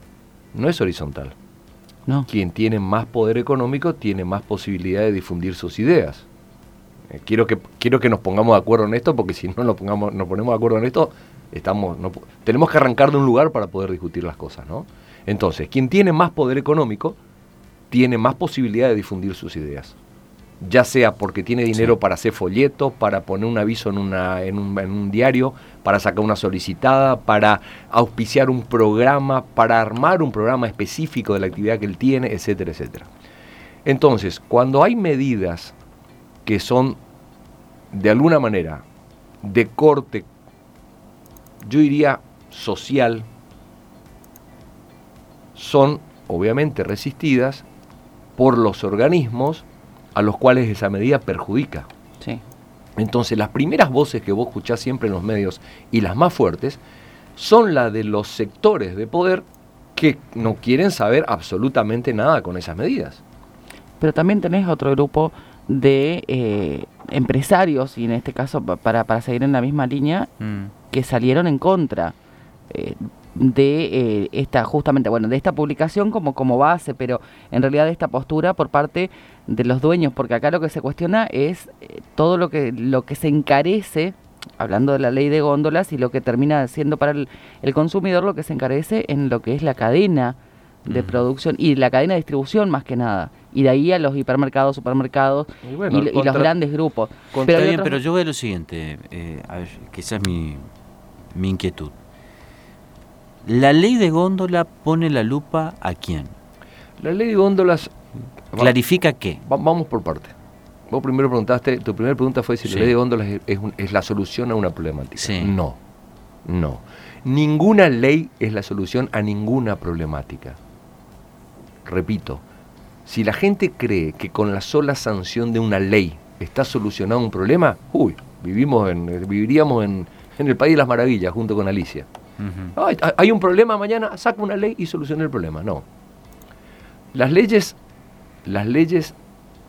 no es horizontal. No. Quien tiene más poder económico tiene más posibilidad de difundir sus ideas. Eh, quiero, que, quiero que nos pongamos de acuerdo en esto, porque si no nos, pongamos, nos ponemos de acuerdo en esto, estamos, no, tenemos que arrancar de un lugar para poder discutir las cosas. ¿no? Entonces, quien tiene más poder económico tiene más posibilidad de difundir sus ideas ya sea porque tiene dinero para hacer folletos, para poner un aviso en, una, en, un, en, un, diario, para sacar una solicitada, para auspiciar un programa, para armar un programa específico de la actividad que él tiene, etcétera, etcétera. Entonces, cuando hay medidas que son de alguna manera de corte, yo diría social, son obviamente resistidas por los organismos a los cuales esa medida perjudica. Sí. Entonces, las primeras voces que vos escuchás siempre en los medios y las más fuertes son las de los sectores de poder que no quieren saber absolutamente nada con esas medidas. Pero también tenés otro grupo de eh, empresarios, y en este caso para, para seguir en la misma línea, mm. que salieron en contra. Eh, de eh, esta justamente bueno de esta publicación como como base pero en realidad de esta postura por parte de los dueños porque acá lo que se cuestiona es eh, todo lo que lo que se encarece hablando de la ley de góndolas y lo que termina siendo para el, consumidor lo que se encarece en lo que es la cadena de producción y la cadena de distribución más que nada. Y de ahí a los hipermercados supermercados y, los grandes grupos. pero, pero yo veo lo siguiente eh, a ver, quizás mi mi inquietud ¿La ley de góndola pone la lupa a quién? La ley de góndolas... ¿Clarifica qué? vamos por parte. Vos primero preguntaste, tu primera pregunta fue si la ley de góndolas es, la solución a una problemática. No, no. Ninguna ley es la solución a ninguna problemática. Repito, si la gente cree que con la sola sanción de una ley está solucionado un problema, uy, vivimos en, viviríamos en, en el país de las maravillas junto con Alicia hay, un problema mañana, saca una ley y soluciona el problema. No. Las leyes, las leyes